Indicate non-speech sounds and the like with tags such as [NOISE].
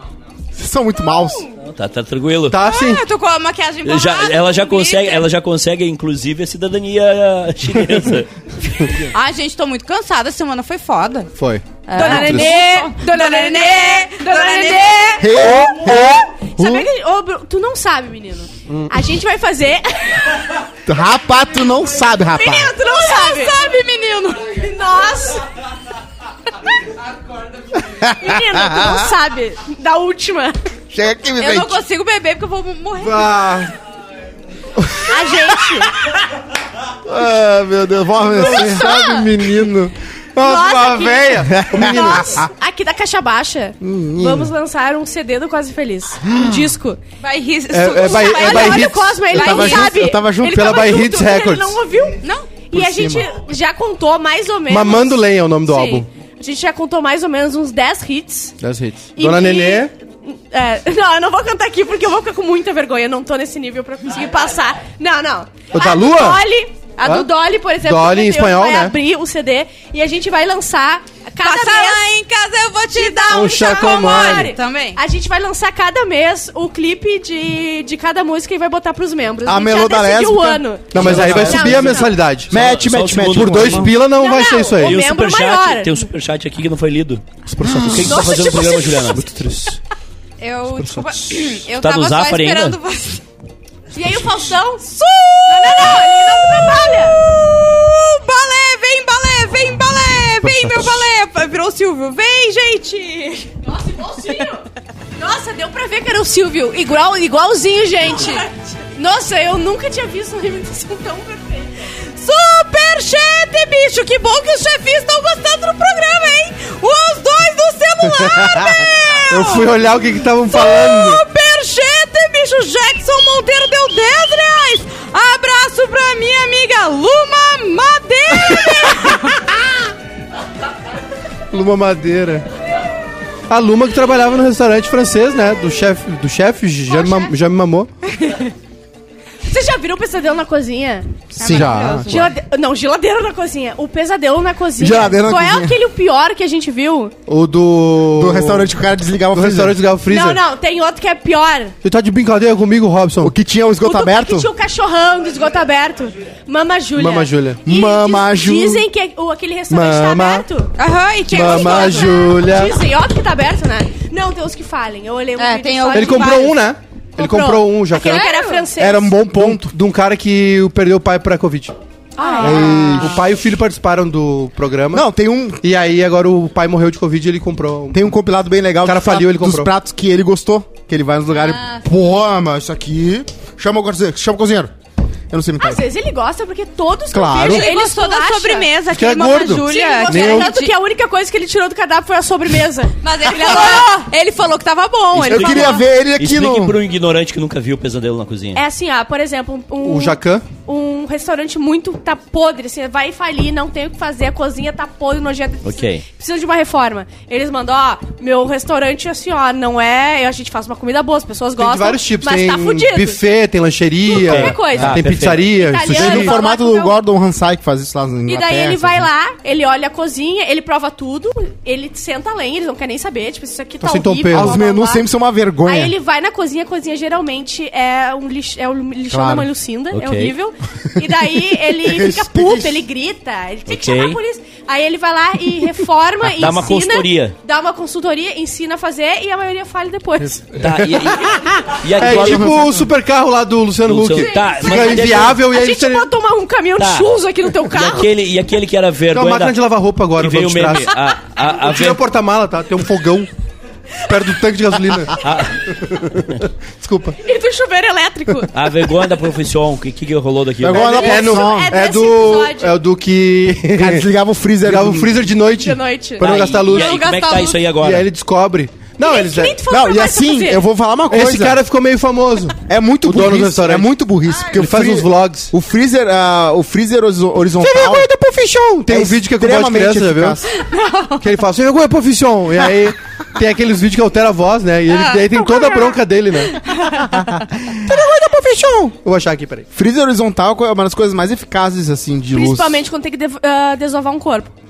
Vocês são muito maus. Tá, tá tranquilo. Tá assim. Ah, eu tô com a maquiagem Então, ah, Já, borrada, ela já bonita. consegue, ela já consegue inclusive a cidadania eh, [LAUGHS] chinesa. Ai, Ah, gente, tô muito cansada. A semana foi foda. Foi. É, Tá Dona Outros. Nenê, Dona Nenê, Dona Nenê. Sabia que... Ô, Bru- tu não sabe, menino. Hum. A gente vai fazer... Rapá, tu não sabe, rapá. menino, tu não sabe. sabe, menino. Nossa. menino, tu [LAUGHS] não sabe. Da última. Chega aqui, me Eu vem. não consigo beber porque eu vou morrer. Ah, A gente... Ah, meu Deus, vou você sabe, menino. Nossa, Nossa, uma que- véia. [LAUGHS] Menino. Nós, aqui da Caixa Baixa, vamos lançar um CD do Quase Feliz. [GASPS] Um disco. Vai rir. É, é, by- Olha, é by olha o hits. Cosma, ele eu tava não junto, sabe. Eu tava junto Ele pela tava By junto, Hits ele Records. não ouviu? Não. E a gente já contou mais ou menos. Mamando Lem é o nome do Sim. álbum. A gente já contou mais ou menos uns 10 hits. Das hits. e Dona que- Nenê. É, [LAUGHS] não, eu não vou cantar aqui porque eu vou ficar com muita vergonha. Eu não tô nesse nível pra conseguir passar. Não, não. O da tá A do Lua? Dolly. A do Hã? Dolly, por exemplo. Dolly em meu Deus, espanhol, vai né? abrir o CD e a gente vai lançar cada Passa vez... lá em casa, eu vou te dar Um um, chacomole. chacomole. Também. A gente vai lançar cada mês o clipe de, de cada música e vai botar pros membros. A gente já Meloda decidiu o Lésbica. ano. Não, mas aí vai Não, subir isso a não. mensalidade. Mete, Só- só mete, um mete. segundo, Por dois Irmão. pila não, Não, vai ser não, isso aí. Tem o membro maior. superchat, tem o superchat aqui que não foi lido. O que, que tu tá Nossa, fazendo no tipo, programa, você- Juliana? Muito triste. Eu, desculpa, [CLEARS THROAT] eu Tá no tava só Zafari ainda? esperando você. E aí o Faustão? Su- Não, não, não, ele não trabalha. Uh, Balé, vem, balé, vem, balé, vem, meu balé. Virou o Silvio. Vem, gente. Nossa, igualzinho. Nossa, deu pra ver que era o Silvio. Igual, igualzinho, gente. Nossa, eu nunca tinha visto uma imitação tão perfeita. Superchat, bicho. Que bom que os chefes estão gostando do programa, hein? Os dois do celular, meu. Eu fui olhar o que que estavam falando. Superchat, bicho. Jackson Monteiro deu 10 reais. Abraço pra minha amiga Luma Madeira. Luma Madeira. A Luma que trabalhava no restaurante francês, né? Do chefe, do chefe, já, me mam- já me mamou. Vocês já viram o pesadelo na cozinha? Sim. Já. Gelade... Não, geladeira na cozinha. O pesadelo na cozinha. Geladeira na Qual é cozinha. aquele o pior que a gente viu? O do... Do restaurante que o cara desligava Do o freezer. restaurante do Galo Freezer. Não, não, tem outro que é pior. Você tá de brincadeira comigo, Robson? O que tinha o O esgoto do- aberto? Que tinha o cachorrão do esgoto aberto. Mama Júlia. Mama Júlia. E Mama diz- Ju- Dizem que é o- aquele restaurante Mama- tá aberto. [LAUGHS] Aham, e quem é o Mama outro? Júlia. Dizem, óbvio que tá aberto, né? Não, tem os que falem. Eu olhei um É, vídeo tem só alguns Ele de comprou vários. um, né? Ele Comprou. comprou um, já que Aquele é era, que era francês. era um bom ponto de um cara que perdeu o pai pra Covid. É, Ah, O pai e o filho participaram do programa. Não, tem um, E aí agora o pai morreu de Covid e ele comprou. um. tem um compilado bem legal O cara dos pratos- faliu, ele comprou. dos pratos que ele gostou. Que ele vai nos lugares Ah, e. Porra, mas isso aqui. Chama o cozinheiro. Chama o cozinheiro. Eu não sei me é. Às vezes ele gosta, porque todos que eu Claro. vejo, Ele, ele gostou da esculacha. sobremesa, Porque que é é gordo. Sim, Júlia. ele gostou, Nem eu- Tanto que a única coisa que ele tirou do cardápio foi a sobremesa. Mas ele falou, ele falou que tava bom. Ele Eu queria ver ele aqui Explique no. pro ignorante que nunca viu o pesadelo na cozinha. É assim, ah, por exemplo, um... um- O Jacan. um restaurante muito. tá podre, assim, vai falir, não tem o que fazer, a cozinha tá podre, nojenta. Ok. Precisa, precisa de uma reforma. Eles mandam, ó, meu restaurante, assim, ó, não é. A gente faz uma comida boa, as pessoas Tem gostam. de vários tipos. mas Tem um tá fudido. buffet, tem lancheria. Qualquer coisa. Ah, tem perfeito. pizzaria, Italiano, sushi. No Ele fala formato com do meu- Gordon Ramsay, que faz isso lá na E Inglaterra. daí ele vai assim. lá, ele olha a cozinha, ele prova tudo, ele senta além, eles não querem nem saber, tipo, isso aqui tá sem horrível. tempero. blá, Os blá, menus blá. sempre são uma vergonha. Aí ele vai na cozinha, a cozinha geralmente é um, lix, é um lixão Claro. da mãe Lucinda, Ok. é horrível. E [LAUGHS] daí ele fica puto, ele grita, ele tem que Ok. chamar a polícia. Aí ele vai lá e reforma e [LAUGHS] Dá ensina. uma consultoria. Dá uma consultoria, ensina a fazer e a maioria falha depois. Tá, e, e, e É aqui- tipo o supercarro lá do Luciano Luciano, Huck. tá, mas Fica deixa eu- inviável e a aí gente ele pode tomar um caminhão Tá. de churros aqui no teu [LAUGHS] E carro. aquele, e aquele que era Tem uma vergonha máquina de da... lavar roupa agora Que no veio banco o de trás. meme. A, a, a, Tira o ver- porta-mala, tá? Tem um fogão perto do tanque de [LAUGHS] gasolina. Desculpa. E do chuveiro elétrico. a vergonha da profissão. O que, que rolou daqui? Vergonha da É, no, profissão. é, desse do. episódio. É o do [LAUGHS] que. Cara, desligava o freezer. Ligava o freezer de noite. De noite. Pra não Tá, gastar e- luz. E aí, como é que Gastar tá luz. isso aí E aí agora? ele descobre. Não, eles. é- nem tu falou é Não, pra e mais pra assim, fazer. eu vou falar uma coisa. Esse cara ficou meio famoso. é muito o dono do burrice. É restaurante. muito Ah, burrice. Porque Ele o faz freezer- uns vlogs. O freezer, ah, o freezer horizo- É horizontal. da profissão. Tem É um vídeo que é com voz de criança, já viu? extremamente Que ele fala, sem vergonha, profissão. E aí tem aqueles vídeos que altera a voz, né? E ele, Ah. daí tem toda a bronca dele, né? [LAUGHS] Sem vergonha da profissão. Eu vou achar aqui, peraí. Freezer horizontal é uma das coisas mais eficazes, assim, de luz. Principalmente quando tem que dev- ah, desovar um corpo.